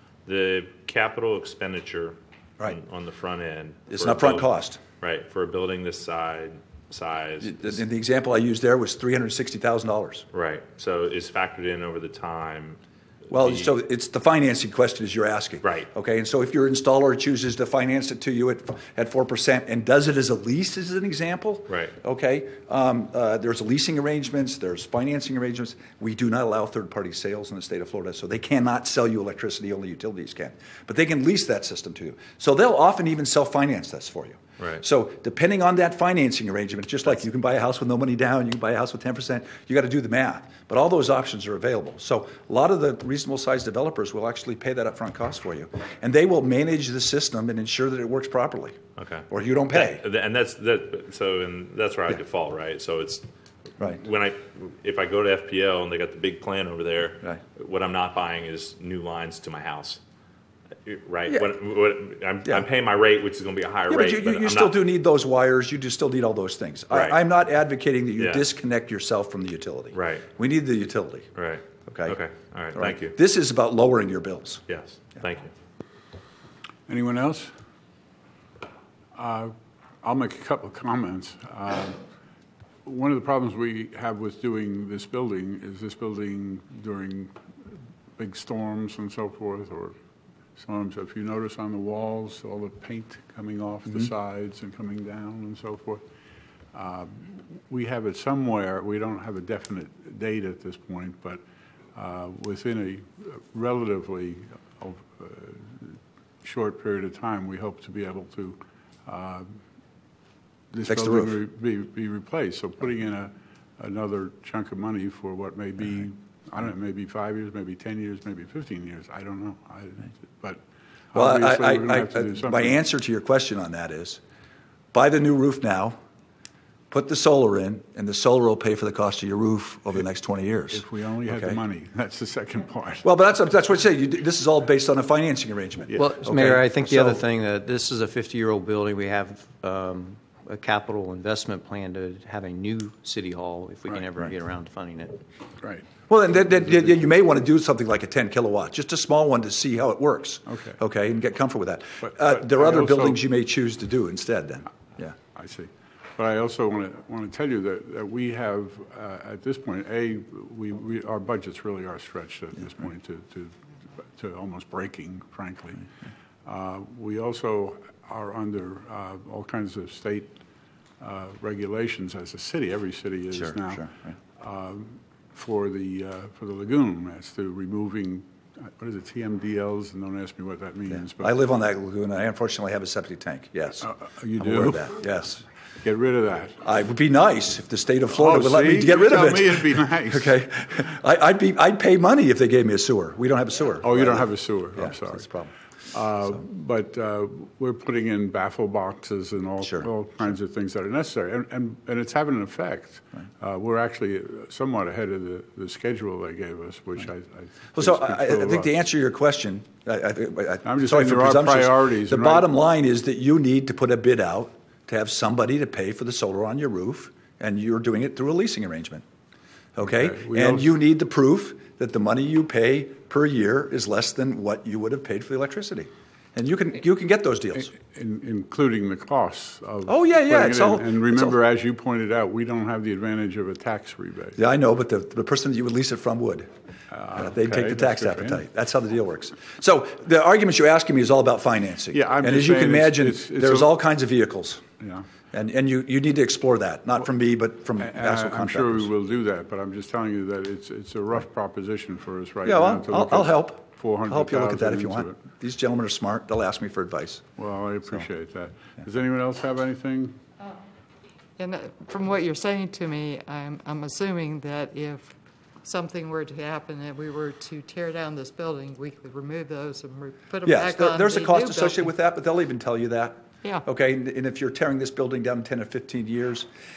The capital expenditure Right. on- on the front end. It's for a an upfront buil- cost. Right, for a building this side, size. is- And the example I used there was three hundred and sixty thousand dollars. Right, so is factored in over the time. Well, the- so it's the financing question is you're asking. Right. Okay, and so if your installer chooses to finance it to you at, at four percent and does it as a lease as an example. Right. Okay, um, uh, there's leasing arrangements, there's financing arrangements. We do not allow third-party sales in the state of Florida, so they cannot sell you electricity, only utilities can. But they can lease that system to you. So they'll often even self-finance this for you. Right. So depending on that financing arrangement, just like you can buy a house with no money down, you can buy a house with ten percent, you got to do the math. But all those options are available. So a lot of the reasonable-sized developers will actually pay that upfront cost for you, and they will manage the system and ensure that it works properly. Okay. Or you don't pay. That- And that's, that, so, and that's where I default, right? So it's, Right. when I, if I go to FPL and they got the big plan over there. Right. What I'm not buying is new lines to my house, right? Yeah. What, what, I'm, Yeah. I'm paying my rate, which is gonna be a higher Yeah, but rate. you, you, but you I'm still not- do need those wires. You do still need all those things. Right. I, I'm not advocating that you Yeah. disconnect yourself from the utility. Right. We need the utility. Right. Okay. Okay, all right, All right? thank you. This is about lowering your bills. Yes, thank you. Anyone else? Uh, I'll make a couple of comments. Uh, One of the problems we have with doing this building is this building during big storms and so forth, or storms, if you notice on the walls, all the paint coming off the sides and coming down and so forth. Uh, We have it somewhere, we don't have a definite date at this point, but uh, within a relatively uh, short period of time, we hope to be able to, uh, this Fix the building roof. re- be be replaced. So putting in a another chunk of money for what may be, I don't know, maybe five years, maybe 10 years, maybe 15 years, I don't know. I- But Well, I, obviously, I, we're going to I, have to do my something. answer to your question on that is buy the new roof now, put the solar in, and the solar will pay for the cost of your roof over the next 20 years. If we only had the Okay? money, that's the second part. Well, but that's, that's what I say. You, d- this is all based on a financing arrangement. Well, Okay? Mayor, I think the other So- thing, that this is a 50-year-old building, we have um, a capital investment plan to have a new city hall, if we can Right, ever get around to funding it. Right. Well, then, then, then you may want to do something like a 10 kilowatt, just a small one to see how it works. Okay. Okay, and get comfortable with that. But- uh, but there are I other also- Uh, buildings you may choose to do instead then. Yeah. I see. But I also want to, want to tell you that, that we have, uh, at this point, A, we, we, our budgets really are stretched at this point to, to, to almost breaking, frankly. Uh, We also are under uh, all kinds of state uh, regulations as a city, every city is Sure, now. sure, right. um, For the, uh, for the lagoon, as to removing, uh, what is it, TMDLs, and don't ask me what that means. but I live on that lagoon. I unfortunately have a septic tank, yes. Uh, You I'm do? aware of that, yes. Get rid of that. I, it would be nice if the state of Florida Oh, would let me see? get You rid of tell me it. it'd be nice. Okay? I, I'd be, I'd pay money if they gave me a sewer. We don't have a sewer. Oh, you don't have a sewer, Yeah, I'm so sorry. That's a problem. Uh, But uh, we're putting in baffle boxes and all, Sure. all kinds of things that are necessary, and, and, and it's having an effect. Uh, We're actually somewhat ahead of the, the schedule they gave us, which I, I. Well, so speaks I, I for a think to lot. answer your question, I, I, think- I, I'm just sorry saying for there are presumptuous, priorities, The right? bottom line is that you need to put a bid out to have somebody to pay for the solar on your roof, and you're doing it through a leasing arrangement. Okay, Okay, we and also- you need the proof that the money you pay per year is less than what you would have paid for the electricity, and you can you can get those deals. In- Including the costs of. Oh, yeah, yeah, putting it it's in. all- it's all- And remember, as you pointed out, we don't have the advantage of a tax rebate. Yeah, I know, but the, the person that you would lease it from would. Uh, they'd take Ah, okay, the that's tax good for him. appetite. That's how the deal works. So the argument you're asking me is all about financing. Yeah, I'm And just as you can saying it's- imagine, it's- it's there's a- all kinds of vehicles. Yeah. And, and you, you need to explore that, not from me, but from And I- actual I'm sure we contractors. will do that, but I'm just telling you that it's, it's a rough proposition for us right Yeah, now. well, to I'll, look I'll at help. I'll 400,000 help you look at that if you into want. it. These gentlemen are smart. They'll ask me for advice. Well, I appreciate that. Does anyone else have anything? And uh, from what you're saying to me, I'm, I'm assuming that if something were to happen and we were to tear down this building, we could remove those and re- put them Yes, back there- on the there's a new cost associated building. with that, but they'll even tell you that. Yeah. Okay, and and if you're tearing this building down in 10 or 15 years,